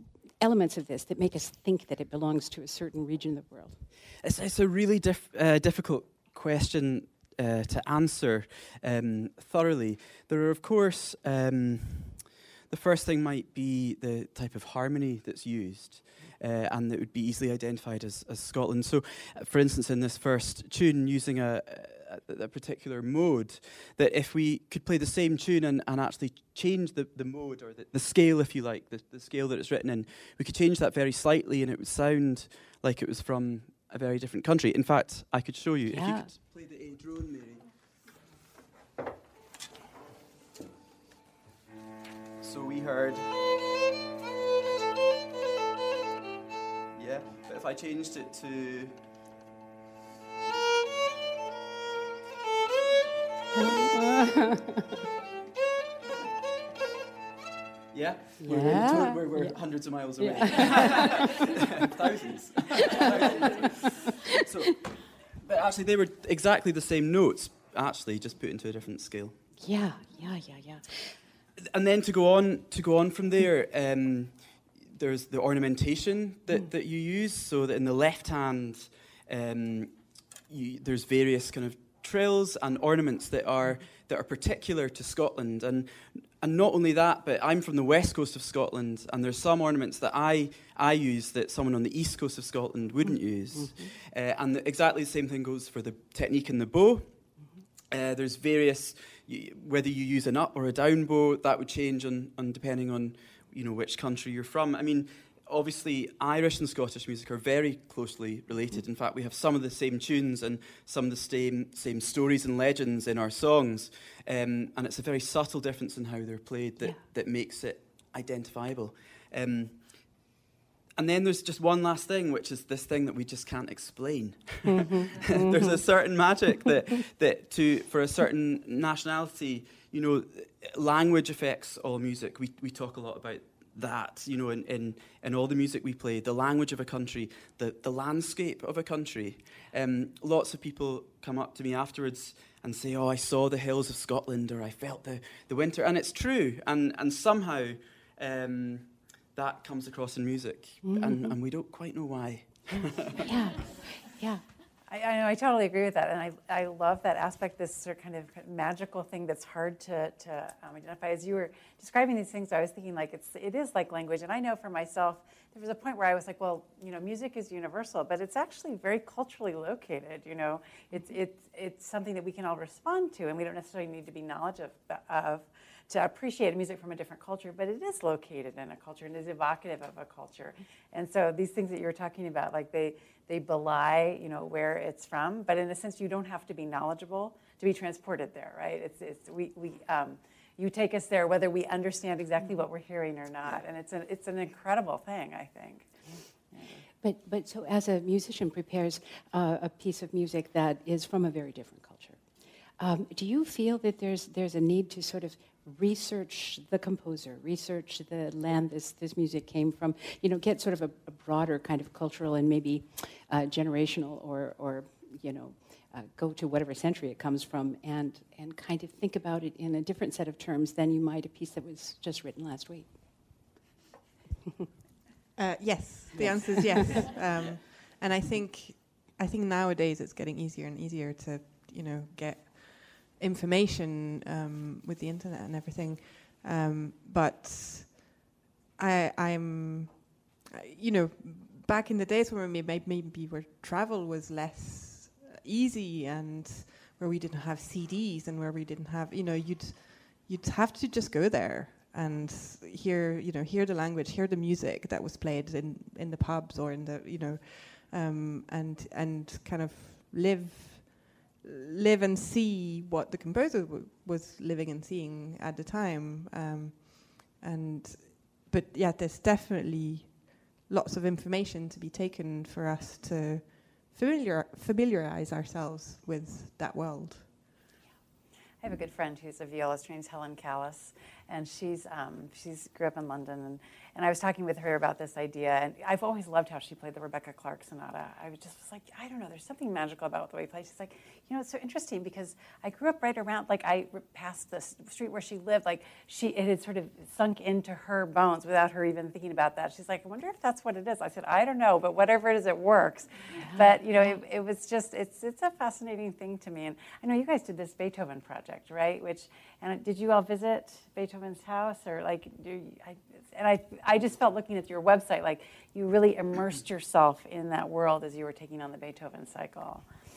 elements of this that make us think that it belongs to a certain region of the world? It's, it's a really uh, difficult question uh, to answer um, thoroughly. There are, of course, um, the first thing might be the type of harmony that's used. Uh, and that would be easily identified as, as Scotland. So, uh, for instance, in this first tune, using a, a, a, particular mode, that if we could play the same tune and, and actually change the, the mode or the, the scale, if you like, the, the scale that it's written in, we could change that very slightly and it would sound like it was from a very different country. In fact, I could show you. Yeah. If you could play the A drone, Mary. So we heard. Yeah, but if I changed it to. yeah? We're, Yeah. we're, we're Yeah. hundreds of miles away. Yeah. Thousands. Thousands. so, but actually, they were exactly the same notes, actually, just put into a different scale. yeah, yeah, yeah, yeah. And then to go on to go on from there, um, there's the ornamentation that, that you use. So that in the left hand, um, you, there's various kind of trills and ornaments that are that are particular to Scotland, and and not only that, but I'm from the west coast of Scotland, and there's some ornaments that I I use that someone on the east coast of Scotland wouldn't use, uh, and the, exactly the same thing goes for the technique in the bow. Uh, there's various, whether you use an up or a down bow, that would change on, on depending on you know which country you're from. I mean, obviously Irish and Scottish music are very closely related. In fact, we have some of the same tunes and some of the same same stories and legends in our songs, um, and it's a very subtle difference in how they're played that Yeah. that makes it identifiable. Um, and then there's just one last thing, which is this thing that we just can't explain. there's a certain magic that, that to, for a certain nationality, you know, language affects all music. We, we talk a lot about that, you know, in, in, in all the music we play, the language of a country, the, the landscape of a country. Um, lots of people come up to me afterwards and say, oh, I saw the hills of Scotland or I felt the, the winter. And it's true. And, and somehow um, that comes across in music. And, and we don't quite know why. Yeah, yeah. I, I know, I totally agree with that, and I, I love that aspect, this sort of kind of magical thing that's hard to, to um, identify. As you were describing these things, I was thinking like it's it is like language, and I know for myself, there was a point where I was like, well, you know, music is universal, but it's actually very culturally located. You know, it's it's it's something that we can all respond to, and we don't necessarily need to be knowledgeable of to appreciate music from a different culture, but it is located in a culture and is evocative of a culture. And so these things that you're talking about, like they they belie, you know, where it's from, but in a sense, you don't have to be knowledgeable to be transported there, right? It's it's we we. Um, you take us there whether we understand exactly what we're hearing or not, and it's an it's an incredible thing, I think. But, but so as a musician prepares uh, a piece of music that is from a very different culture, um, do you feel that there's, there's a need to sort of research the composer, research the land this, this music came from, you know, get sort of a, a broader kind of cultural and maybe uh, generational or, or, you know, uh, go to whatever century it comes from and, and kind of think about it in a different set of terms than you might a piece that was just written last week? Uh, yes, the answer is yes. um, and I think, I think nowadays it's getting easier and easier to, you know, get information um, with the internet and everything. Um, but I, I'm, you know, back in the days when we maybe, maybe where travel was less easy and where we didn't have CDs and where we didn't have, you know, you'd you'd have to just go there and hear, you know, hear the language, hear the music that was played in in the pubs or in the, you know, um, and and kind of live live and see what the composer w- was living and seeing at the time. Um, and but yeah, there's definitely lots of information to be taken for us to familiar familiarize ourselves with that world. I have a good friend who's a violist. Her name's Helen Callus, and she's um, she's grew up in London, and, and I was talking with her about this idea, and I've always loved how she played the Rebecca Clarke Sonata. I was just was like, I don't know, there's something magical about the way he plays. She's like, you know, it's so interesting because I grew up right around, like I passed the street where she lived, like she it had sort of sunk into her bones without her even thinking about that. She's like, I wonder if that's what it is. I said, I don't know, but whatever it is, it works. Yeah. But you know, it, it was just it's it's a fascinating thing to me, and I know you guys did this Beethoven project, right? Which and did you all visit Beethoven's house or like? Do I, and I, I just felt looking at your website like you really immersed yourself in that world as you were taking on the Beethoven cycle.